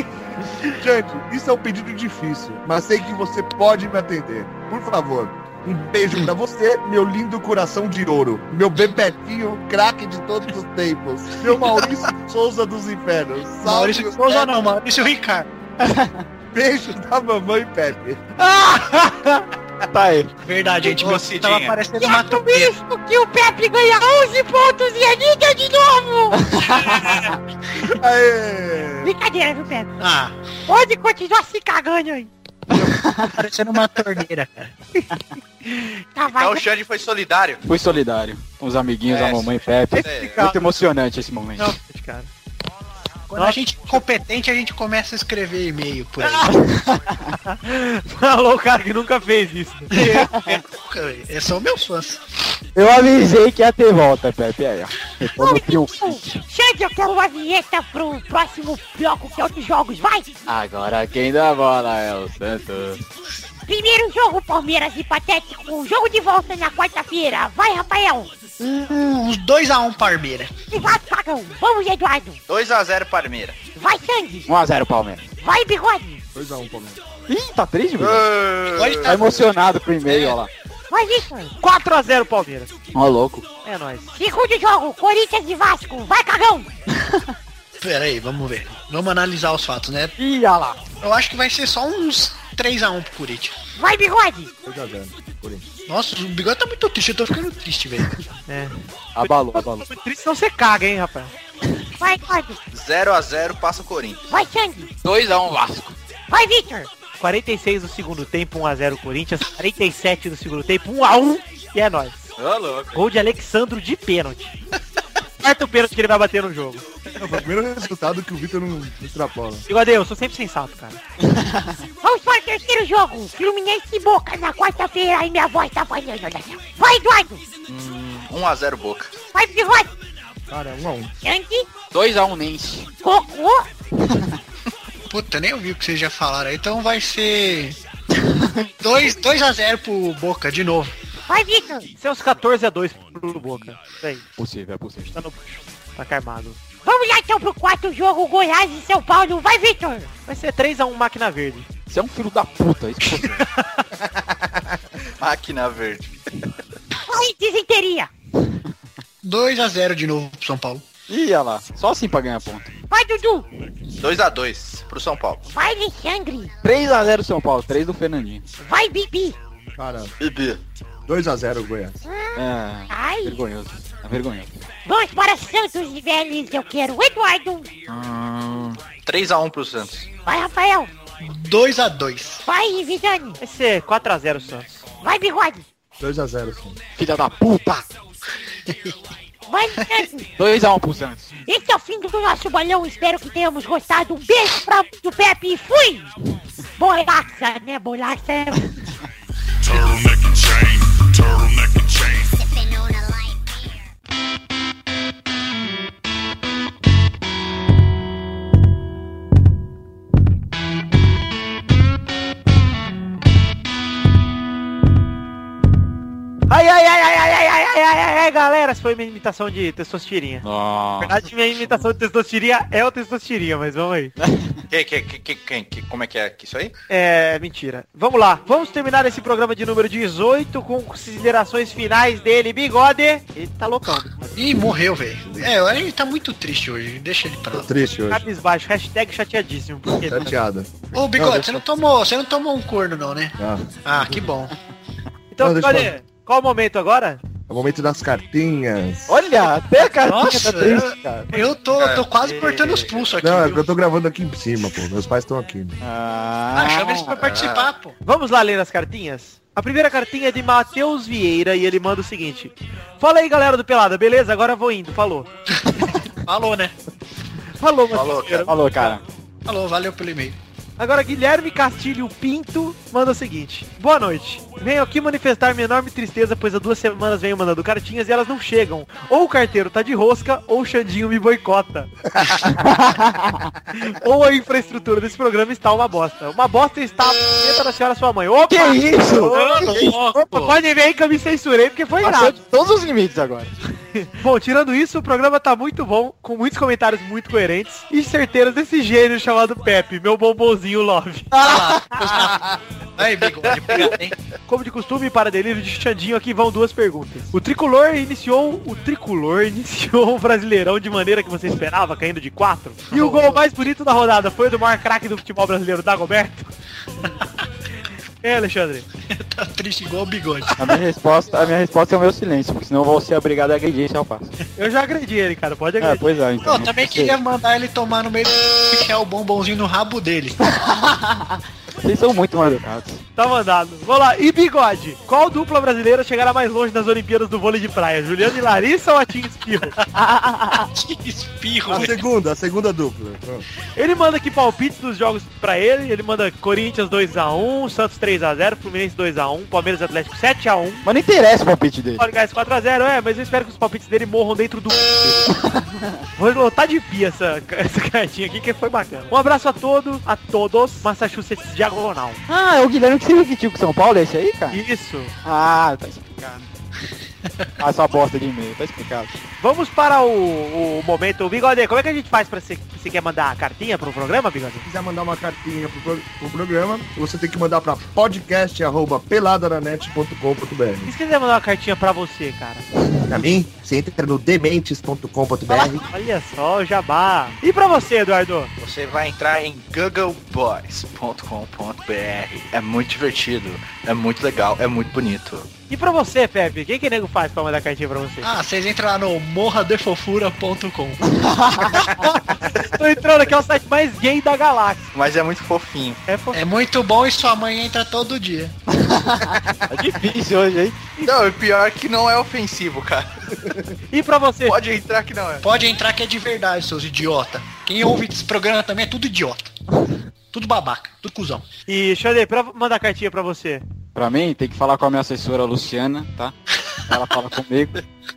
Jante, isso é um pedido difícil, mas sei que você pode me atender. Por favor, um beijo pra você, meu lindo coração de ouro. Meu bebetinho, craque de todos os tempos. Meu Maurício Souza dos Infernos. Salve Maurício os Souza não, Maurício Ricardo. Beijo da mamãe Pepe. Tá aí. Verdade, gente. Cidinha. tava parecendo uma isso que o Pepe ganha 11 pontos e a liga de. Aê! Brincadeira, viu, Pepe? Ah, Pode continuar se cagando aí. parecendo uma torneira, cara. Tá, vai. Então o Xande foi solidário. Fui solidário. Com os amiguinhos, É, a mamãe Pepe. é. Muito emocionante esse momento. Não, cara. Quando a gente é competente, a gente começa a escrever e-mail por aí. Falou o cara que nunca fez isso. Esses são meus fãs. Eu avisei que ia ter volta, Pepe. Aí, ó. Xande, eu quero uma vinheta pro próximo bloco que é o dos jogos, vai! Agora quem dá bola é o Santos. Primeiro jogo, Palmeiras e Patético. Jogo de volta na quarta-feira. Vai, Rafael. Uns 2x1 um, Parmeira. Exato, Pagão. Vamos, Eduardo. 2x0 Palmeiras. Vai, Sandy. 1x0 Palmeiras. Vai, Bigode. 2x1 Palmeiras. Ih, tá triste, velho. Pode Tá tá emocionado com o e-mail, ó lá. Vai, Victor. 4x0 Palmeiras. Ó, louco. É nóis. Segundo jogo, Corinthians e Vasco. Vai, Cagão. Pera aí, vamos ver. Vamos analisar os fatos, né? Ih, olha lá. Eu acho que vai ser só uns 3x1 pro Corinthians. Vai, Bigode. 2x0. Corinthians. Nossa, o bigode tá muito triste, eu tô ficando triste, velho. É. Abalou, abalou. Triste não você caga, hein, rapaz. Vai, Eduardo. 0x0 passa o Corinthians. Vai, Sandy. 2x1 Vasco. Vai, Victor. 46 do segundo tempo, 1x0 Corinthians. 47 do segundo tempo, 1x1. E é nóis. Ô, louco. Gol de Alexandro de pênalti. Quarto pênalti que ele vai bater no jogo. É o primeiro resultado que o Vitor não, extrapola. Bigode, eu sou sempre sensato, cara. Vamos para o terceiro jogo. Fluminense e Boca na quarta-feira. Aí minha voz tá falhando, olha só. Vai, Eduardo. 1x0 Boca. Vai, Bigode. Cara, 1x1. Sandy. 2x1 Nense. Cocô. Puta, nem ouvi o que vocês já falaram aí, então vai ser 2 a 0 pro Boca de novo. Vai, Victor. Seus 14 a 2 pro Boca. Isso aí, Possível, é possível. tá no bucho. Tá carmado. Vamos lá então pro quarto jogo, Goiás e São Paulo. Vai, Victor. Vai ser 3x1 máquina verde. Você é um filho da puta, isso é. Máquina verde. Vai, desinteria. 2 a 0 de novo pro São Paulo. Ih, olha lá. Só assim pra ganhar ponto. Vai, Dudu. 2x2 pro São Paulo. Vai, Alexandre. 3x0 São Paulo, 3 do Fernandinho. Vai, Bibi. Cara, Bibi. 2x0 Goiás. É. Ai. Vergonhoso. É vergonhoso. Vamos para Santos e Vélez. Eu quero o Eduardo. 3x1 pro Santos. Vai, Rafael. 2 a 2 Vai, Vidani. Vai ser 4x0 Santos. Vai, Bigode. 2x0 sim. Filha da puta! Vai, Santos. 2x1 pro Santos. Esse é o fim do nosso bolão. Espero que tenhamos gostado. Um beijo pra do Pepe e fui. Bolacha, né? Bolacha é... Turtleneck and chain, turtleneck and chain. Sipping on a light beer. Ai, ai, ai, galera, essa foi minha imitação de testostirinha. Na Nossa. verdade, minha imitação de testostirinha é o testostirinha, mas vamos aí. Que, que, que, que, que, que- como é que é isso aí? É, mentira. Vamos lá, vamos terminar esse programa de número 18 com considerações finais dele, Bigode. Ele tá loucão. Ih, morreu, velho. É, ele tá muito triste hoje. Deixa ele pra Tô lá. triste hoje. Cabisbaixo, hashtag chateadíssimo. Por quê? Chateada. Ô, Bigode, Não, você não tomou, você não tomou um corno não, né? Ah, Ah, que bom. Então, Não, Bigode, qual o momento agora? É o momento das cartinhas. Olha, até a cartinha Nossa, tá triste, cara. Eu tô, tô quase cortando os pulsos aqui. Não, é viu? que eu tô gravando aqui em cima, pô. Meus pais estão aqui. Ah, Ah, chama eles pra participar, pô. Vamos lá ler as cartinhas? A primeira cartinha é de Matheus Vieira e ele manda o seguinte. Fala aí, galera do Pelada, beleza? Agora vou indo, falou. Falou, né? Falou, Matheus Falou, Vieira. Falou, cara. Falou, valeu pelo e-mail. Agora, Guilherme Castilho Pinto manda o seguinte. Boa noite. Venho aqui manifestar minha enorme tristeza, pois há duas semanas venho mandando cartinhas e elas não chegam. Ou o carteiro tá de rosca, ou o Xandinho me boicota. ou a infraestrutura desse programa está uma bosta. Uma bosta está a punheta da senhora sua mãe. Opa! Que isso? Opa, pode ver aí que eu me censurei porque foi Passou de todos os limites agora. Bom, tirando isso, o programa tá muito bom, com muitos comentários muito coerentes e certeiros desse gênio chamado Pepe, meu bombonzinho Love. Aí? Como de costume, para delírio de Xandinho, aqui vão duas perguntas. O Tricolor iniciou, o Tricolor iniciou o Brasileirão de maneira que você esperava, caindo de 4? E o gol mais bonito da rodada foi o do maior craque do futebol brasileiro, Dagoberto? É, Alexandre. Tá triste igual o bigode. A minha resposta, a minha resposta é o meu silêncio, porque senão eu vou ser obrigado a agredir esse rapaz. Eu já agredi ele, cara, pode É, agredir. pois é, então. Eu também queria mandar ele tomar no meio do enfiar o bombonzinho no rabo dele. Vocês são muito mal educados. Tá mandado. Vamos lá. E bigode? Qual dupla brasileira chegará mais longe nas Olimpíadas do vôlei de praia? Juliano e Larissa ou a Tim Espirro? que espirro, A segunda, a segunda dupla. Ele manda aqui palpites dos jogos pra ele. Ele manda Corinthians 2x1, Santos 3x0, Fluminense 2x1, Palmeiras Atlético 7x1. Mas não interessa o palpite dele. Pode Gás 4x0, é, mas eu espero que os palpites dele morram dentro do. Vou lotar de pia essa, essa cartinha aqui que foi bacana. Um abraço a todos, a todos, Massachusetts Diagonal. Ah, é o Guilherme que se repetiu com São Paulo, é esse aí, cara? Isso. Ah, tá explicado. Ah, essa bosta de e-mail, tá explicado. Vamos para o, o momento. Bigode, como é que a gente faz pra você, você quer mandar a cartinha pro programa, Bigode? Se quiser mandar uma cartinha pro, pro- pro programa, você tem que mandar pra podcast.peladananet.com.br. E se quiser mandar uma cartinha pra você, cara? Pra mim, você entra no dementes.com.br. Olha só, o jabá. E pra você, Eduardo? Você vai entrar em googleboys.com.br. É muito divertido, é muito legal, é muito bonito. E pra você, Pepe? Quem que nego faz pra mandar cartinha pra você? Ah, vocês entram lá no morradefofura.com. Tô entrando aqui, é o site mais gay da galáxia. Mas é muito fofinho. É, fo- É muito bom e sua mãe entra todo dia. Tá difícil hoje, hein? Não, o pior é que não é ofensivo, cara. E pra você? Pode entrar que não é. Pode entrar que é de verdade, seus idiota. Quem ouve esse programa também é tudo idiota. Tudo babaca, tudo cuzão. E, Xandei, pra mandar cartinha pra você. Pra mim, tem que falar com a minha assessora Luciana, tá? Ela fala comigo.